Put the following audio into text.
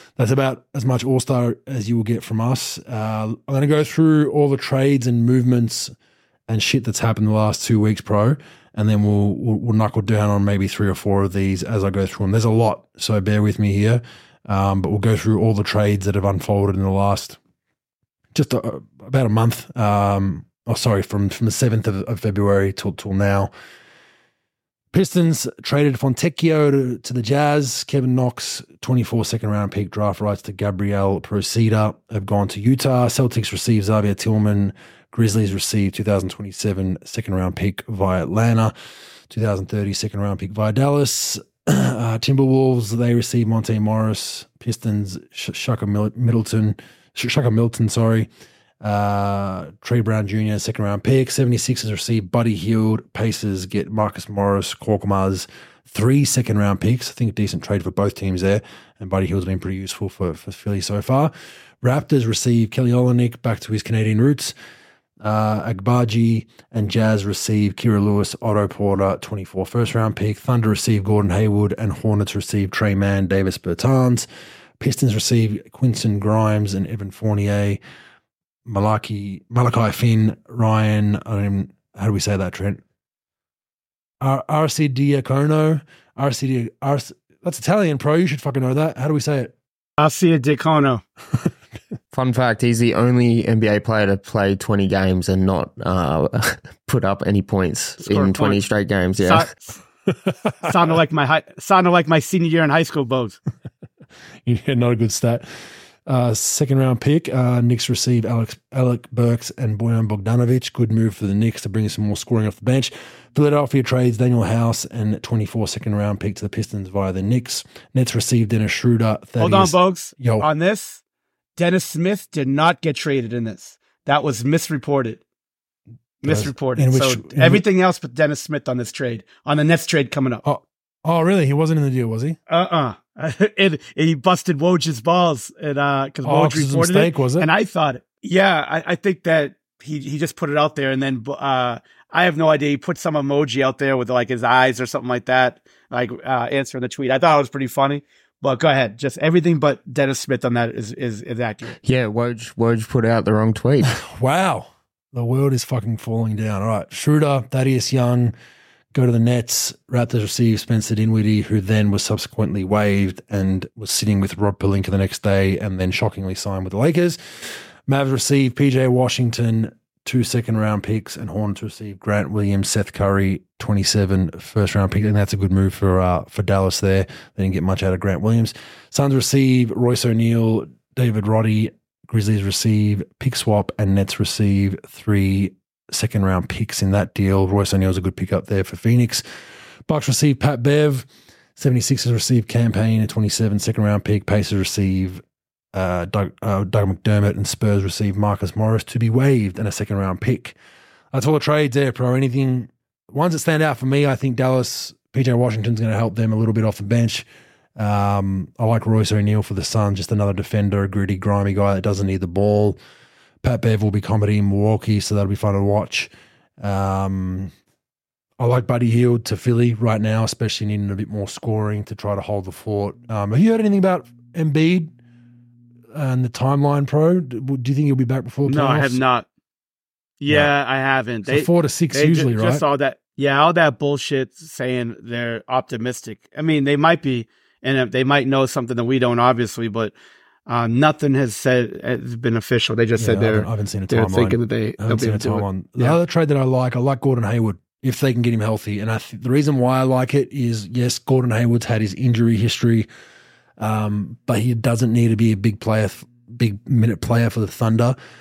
that's about as much All Star as you will get from us. Uh, I'm going to go through all the trades and movements and shit that's happened the last two weeks, pro, and then we'll, we'll, we'll knuckle down on maybe three or four of these as I go through them. There's a lot, so bear with me here. Um, but we'll go through all the trades that have unfolded in the last just a, about a month. Um, oh, sorry, from from the seventh of, of, February till till now. Pistons traded Fontecchio to, to, the Jazz. Kevin Knox, 24 second round pick draft rights to Gabriele Procida have gone to Utah. Celtics received Xavier Tillman. Grizzlies received 2027 second round pick via Atlanta. 2030 second round pick via Dallas. Uh, Timberwolves, they received Monte Morris. Pistons, Shaka Middleton, Shaka Milton, sorry. Uh, Trey Brown Jr., second round pick. 76ers receive Buddy Hield. Pacers get Marcus Morris, Korkmaz, three second round picks. I think a decent trade for both teams there. And Buddy Hield's been pretty useful for, for Philly so far. Raptors receive Kelly Olynyk back to his Canadian roots. Uh, Agbaji and Jazz receive Kira Lewis, Otto Porter, 24 first round pick. Thunder receive Gordon Hayward, and Hornets receive Tre Mann, Davis Bertans. Pistons receive Quentin Grimes and Evan Fournier. Malaki, Malachi Finn, Ryan, I don't even, how do we say that, Trent? R- Arcidiacono, RC, RC, that's Italian, pro. You should fucking know that. How do we say it? Arcidiacono. Fun fact: He's the only NBA player to play twenty games and not uh, put up any points Score in twenty point. straight games. Yeah, so, sounded like my high, sounded like my senior year in high school, Bogues. yeah, not a good stat. Uh, second round pick, uh, Knicks received Alex, Alec Burks and Bojan Bogdanovic. Good move for the Knicks to bring some more scoring off the bench. Philadelphia trades Danuel House and 24 second round pick to the Pistons via the Knicks. Nets received Dennis Schroeder. Thaddeus, Hold on, Bogues. Yo. On this, Dennis Smith did not get traded in this. That was misreported. Misreported. Which, so everything which, else but Dennis Smith on this trade, on the next trade coming up. Oh, oh really? He wasn't in the deal, was he? Uh uh-uh. uh and, he busted Woj's balls, and uh, because oh, Woj reported mistake, it, was it? And I thought, yeah, I, I, think that he he just put it out there, and then uh, I have no idea. He put some emoji out there with like his eyes or something like that, like uh, answering the tweet. I thought it was pretty funny. But go ahead. Just everything but Dennis Smith on that is is, is accurate. Yeah, Woj Woj put out the wrong tweet. wow. The world is fucking falling down. All right. Schroeder, Thaddeus Young, Go to the Nets. Raptors receive Spencer Dinwiddie, who then was subsequently waived and was sitting with Rob Pelinka the next day and then shockingly signed with the Lakers. Mavs receive PJ Washington, two second round picks, and Hornets receive Grant Williams, Seth Curry, 27 first round pick. And that's a good move for uh, for Dallas there. They didn't get much out of Grant Williams. Suns receive Royce O'Neale, David Roddy. Grizzlies receive pick swap, and Nets receive three second round picks in that deal. Royce O'Neale's a good pickup there for Phoenix. Bucks receive Pat Bev. 76ers receive Cam Payne, a 27 second round pick. Pacers receive uh, Doug, uh, Doug McDermott, and Spurs receive Marcus Morris to be waived and a second round pick. That's all the trades there, pro. Anything, ones that stand out for me, I think Dallas, PJ Washington's going to help them a little bit off the bench. Um, I like Royce O'Neale for the Suns, just another defender, a gritty, grimy guy that doesn't need the ball. Pat Bev will be comedy in Milwaukee, so that'll be fun to watch. Um, I like Buddy Hield to Philly right now, especially needing a bit more scoring to try to hold the fort. Um, have you heard anything about Embiid and the timeline, pro? Do you think he'll be back before? No, I have not. Yeah, no. I haven't. So they, four to six usually, just, right? Just all that. Yeah, all that bullshit saying they're optimistic. I mean, they might be, and they might know something that we don't, obviously, but uh, nothing has said has been official. They just yeah, said they're. I haven't, I haven't seen a they're timeline. thinking that they. I haven't seen a timeline. The yeah. other trade that I like, I like Gordon Hayward if they can get him healthy. And I th- the reason why I like it is yes, Gordon Hayward's had his injury history, um, but he doesn't need to be a big player, big minute player for the Thunder.